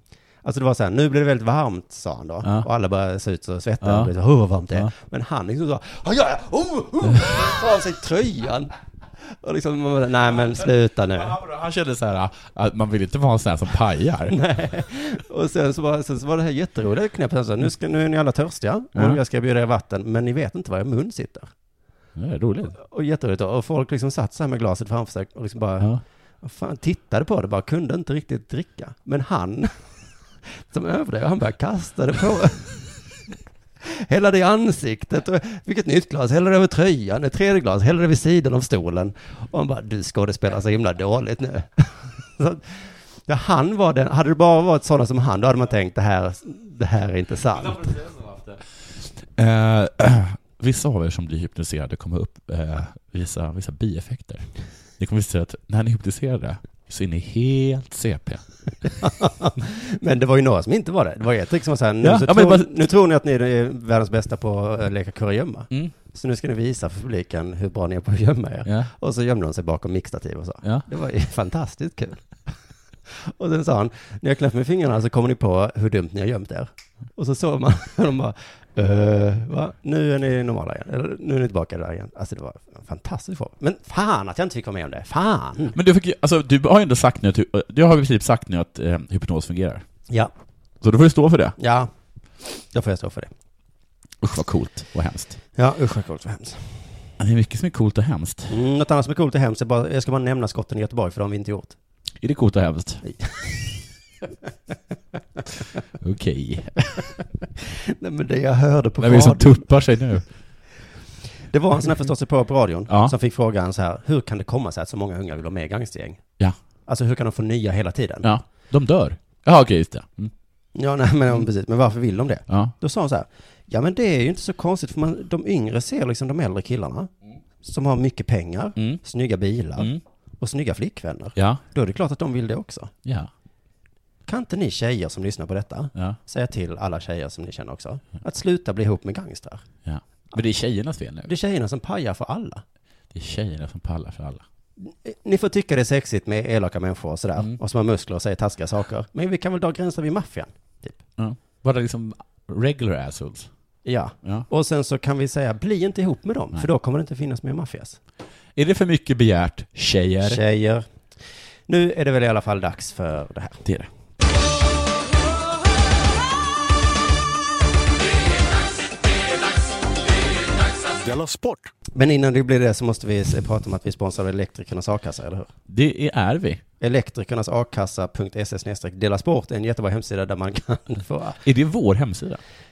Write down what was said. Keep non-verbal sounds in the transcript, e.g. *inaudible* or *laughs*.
Alltså det var så här, nu blir det väldigt varmt, sa han då. Ja. Och alla började se ut och svetta. Ja. Och blev så, "Åh, vad varmt det är. Ja. Men han liksom sa, ja, ja, oh, oh, tar av sig tröjan. Och liksom, man bara, nej men sluta nu. Han kände så här att man vill inte vara en sån här som pajar. Och sen så var, sen så var det här jätteroliga knäppet. Han sa, nu, ska, nu är ni alla törstiga. Ja. Och jag ska bjuda er vatten, men ni vet inte var er mun sitter. Det är roligt. Och jätteroligt då. Och folk liksom satt så här med glaset framför sig och liksom bara, Ja. Vad fan, tittade på det bara, kunde inte riktigt dricka. Men han, *laughs* som överdrev, han bara kastade på. *laughs* Hällde det i ansiktet, och fick ett nytt glas, hällde det över tröjan, ett tredje glas, hällde det vid sidan av stolen. Och han bara, du skådespelar så himla dåligt nu. *laughs* Så, att, ja, han var den, hade det bara varit sådana som han, då hade man tänkt det här, det här är inte sant. Eh, *clears throat* vissa av er som blir hypnotiserade kommer upp eh, vissa, vissa bieffekter. Det kommer visa sig att när ni är hypnotiserade så är ni helt CP. Men det var ju några som inte var det. Det var ju ett trick som var så här, nu, Ja, så ja, men tror, bara- nu tror ni att ni är eh, världens bästa på att eh, leka kurragömma. Mm. Så nu ska ni visa för publiken hur bra ni är på att gömma er. Ja. Och så gömde de sig bakom mixtativ och så. Ja. Det var ju *laughs* fantastiskt kul. Och sen sa han, när jag knäppt med fingrarna så kommer ni på hur dumt ni har gömt er. Och så såg man, *laughs* och de bara, eh, va? Nu är ni normala igen. Eller nu är ni tillbaka där igen. Alltså det var en fantastisk show. Men fan att jag inte fick vara med om det. Fan! Men du, fick, ju- alltså, du har ju ändå sagt nu att, du- du har i princip sagt nu att eh, hypnos fungerar. Ja, Så då får du stå för det. ja. Då får jag stå för det. Usch vad coolt och hemskt. Ja, usch vad coolt och hemskt. Det är mycket som är coolt och hemskt. Mm, något annat som är coolt och hemskt, är bara, jag ska bara nämna skotten i Göteborg, för de har vi inte gjort. Är det coolt och hemskt? Nej. *laughs* Okej. *laughs* Nej men det jag hörde på Vem är liksom det som tuppar sig nu? Det var en sån här förståsigpåare på radion Ja. som fick frågan så här, hur kan det komma sig att så många unga vill vara med i gangstergäng? Ja. Alltså hur kan de få nya hela tiden? Ja, de dör. Ja, okej, just det. Mm. Ja, nej, men ja, precis. Men varför vill de det? Ja. Då sa hon så här, ja men det är ju inte så konstigt för man, de yngre ser liksom de äldre killarna som har mycket pengar, Mm. snygga bilar, Mm. och snygga flickvänner, Ja, då är det klart att de vill det också. ja, Kan inte ni tjejer som lyssnar på detta ja. säga till alla tjejer som ni känner också att sluta bli ihop med gangstrar? ja. Men det är tjejernas fel nu. Det är tjejerna som pajar för alla. Eh, Det är tjejerna som pallar för alla. Ni får tycka det är sexigt med elaka människor och sådär, Mm. och som har muskler och säger taskiga saker. Men vi kan väl dra gränser vid maffian? typ. Bara liksom regular assholes. Ja. Ja. Och sen så kan vi säga, bli inte ihop med dem, Nej. för då kommer det inte finnas mer maffias. Är det för mycket begärt, tjejer? Tjejer. Nu är det väl i alla fall dags för det här. Det är det. Della Sport! Men innan det blir det så måste vi se- prata om att vi sponsrar Elektrikernas A-kassa, eller hur? Det är, är vi. Elektrikernas E dela sport är en jättebra hemsida där man *laughs* kan få... Eh, Är det vår hemsida?